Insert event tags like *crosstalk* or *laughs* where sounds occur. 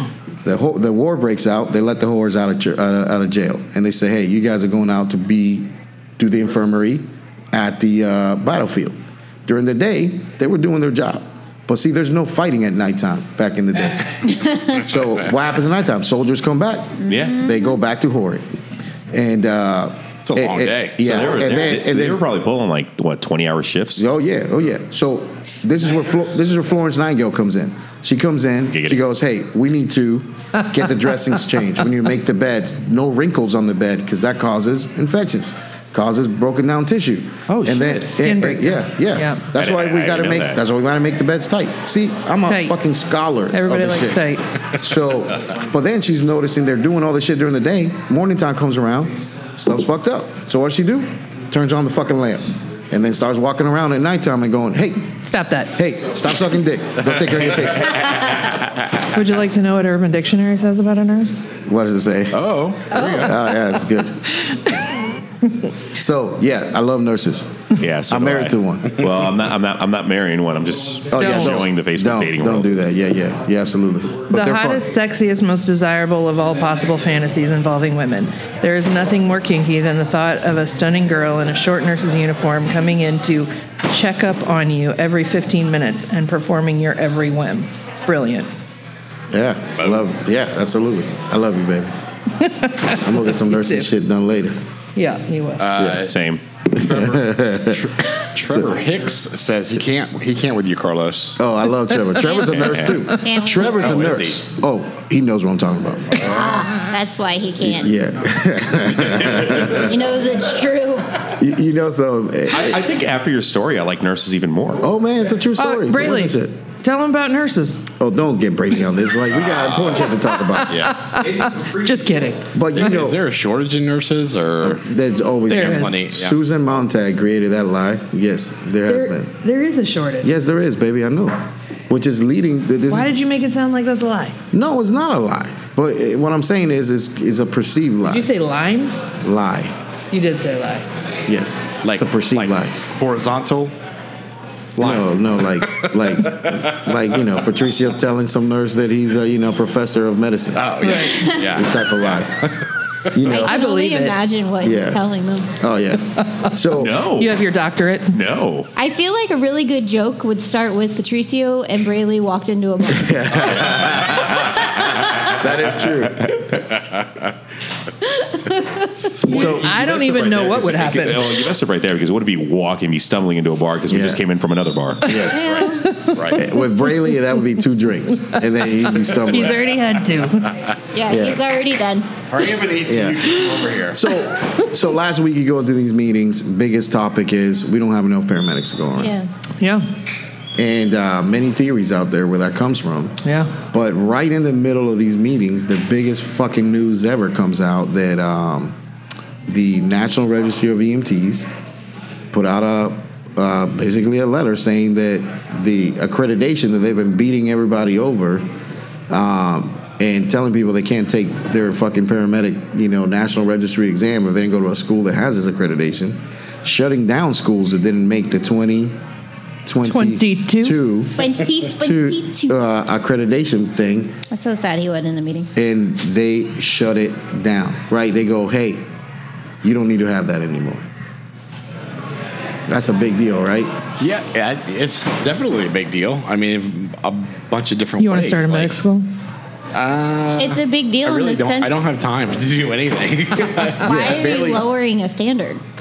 The whole, the war breaks out. They let the whores out of, chur- out of out of jail, and they say, "Hey, you guys are going out to be do the infirmary at the uh, battlefield." During the day, they were doing their job, but see, there's no fighting at nighttime back in the day. so what happens at nighttime? Soldiers come back. Mm-hmm. Yeah. They go back to whoring, and uh, It's a and- long and- day. So Yeah, So they were, and they, then, and they then were probably pulling like what twenty hour shifts. Oh yeah, oh yeah. So this is where Flo- this is where Florence Nightingale comes in. She comes in. Giggity. She goes, "Hey, we need to get the *laughs* dressings changed. When you make the beds, no wrinkles on the bed because that causes infections, causes broken down tissue. Oh, and then shit. Skin and- and- breakdown. yeah, yeah. Yeah. That's I- why I- we I got to know make. that. That's why we got to make the beds tight. See, I'm a Tight. fucking scholar. of Everybody this likes shit. tight. So, but then she's noticing they're doing all this shit during the day. Morning time comes around, stuff's fucked up. So what does she do? Turns on the fucking lamp, and then starts walking around at nighttime and going, "Hey, Stop that. hey, stop sucking dick. Go take care of your *laughs* pics." Would you like to know what Urban Dictionary says about a nurse? What does it say? Oh, Oh, yeah, that's good. so yeah, I love nurses. Yeah, so I'm do married I. to one. Well, I'm not. I'm not. I'm not marrying one. I'm just Oh yeah, Don't. don't- showing the Facebook don't, dating Don't world. do that. Yeah, yeah, yeah, absolutely. But the they're fun. hottest, sexiest, most desirable of all possible fantasies involving women. There is nothing more kinky than the thought of a stunning girl in a short nurse's uniform coming in to check up on you every 15 minutes and performing your every whim. Brilliant. Yeah, I love. Yeah, absolutely. I love you, *laughs* baby. I'm gonna get some nursing too. shit done later. Yeah, you will. Uh, Yeah, Uh, same. Trevor Hicks says he can't. He can't with you, Carlos. Oh, I love Trevor. Trevor's a nurse too. Damn. Trevor's a Oh, is nurse. Oh, he knows what I'm talking about. Uh, That's why he can't. Yeah, *laughs* He knows it's true. you, you know. So, eh, I, I think after your story, I like nurses even more. oh man, it's a true story. oh, Braley, What is it? tell them about nurses. Oh, don't get Brady on this. Like we got important shit to talk about. *laughs* Yeah. Just kidding. But you know, Is there a shortage in nurses or? there's always There been. is. Plenty, yeah. Susan Montag created that lie. Yes, there, has There, been. there is a shortage. Yes, there is, baby. I know. Which is leading. th- This is Why did you make it sound like that's a lie? No, it's not a lie. But eh, what I'm saying is, is, is a perceived lie. Did you say lime? lie? You did say lie. Yes, it's a perceived like lie. *laughs* Horizontal. No, no, like, like, *laughs* like you know, Patricio telling some nurse that he's a you know professor of medicine. Oh yeah. The yeah. type of lie. You know. I believe it. only imagine what Yeah. he's telling them. Oh yeah. So No. You have your doctorate. no. I feel like a really good joke would start with Patricio and Braley walked *laughs* into a bar. that is *laughs* true. So I you don't messed up even know there what 'cause would it- it- happen. oh, you messed up right there because it would be walking, be stumbling into a bar because we Yeah. just came in from another *laughs* bar. Yes. Eh, Right. With Brayley, that would be two drinks, and then he'd be stumbling. He's already had two. *laughs* Yeah, Yeah. he's already done. Hurry up and eat. Yeah. You over here. so, so last week you go to these meetings. Biggest topic is we don't have enough paramedics to go around, Yeah. Yeah. and uh, many theories out there where that comes from. Yeah. But right in the middle of these meetings, the biggest fucking news ever comes out that um, the National Registry of EMTs put out a uh, basically a letter saying that the accreditation that they've been beating everybody over um, and telling people they can't take their fucking paramedic, you know, National Registry exam if they didn't go to a school that has this accreditation, shutting down schools that didn't make the 20, 22? 22 2022. to uh, accreditation thing, That's so sad he wasn't in the meeting. and they shut it down. Right? They go, "Hey, you don't need to have that anymore." That's a big deal, right? Yeah, I- it's definitely a big deal. I mean, a bunch of different. You want ways. to start a medic like, school? Uh, It's a big deal I really in the don't. sense. I don't have time to do anything. *laughs* why are barely- you lowering a standard?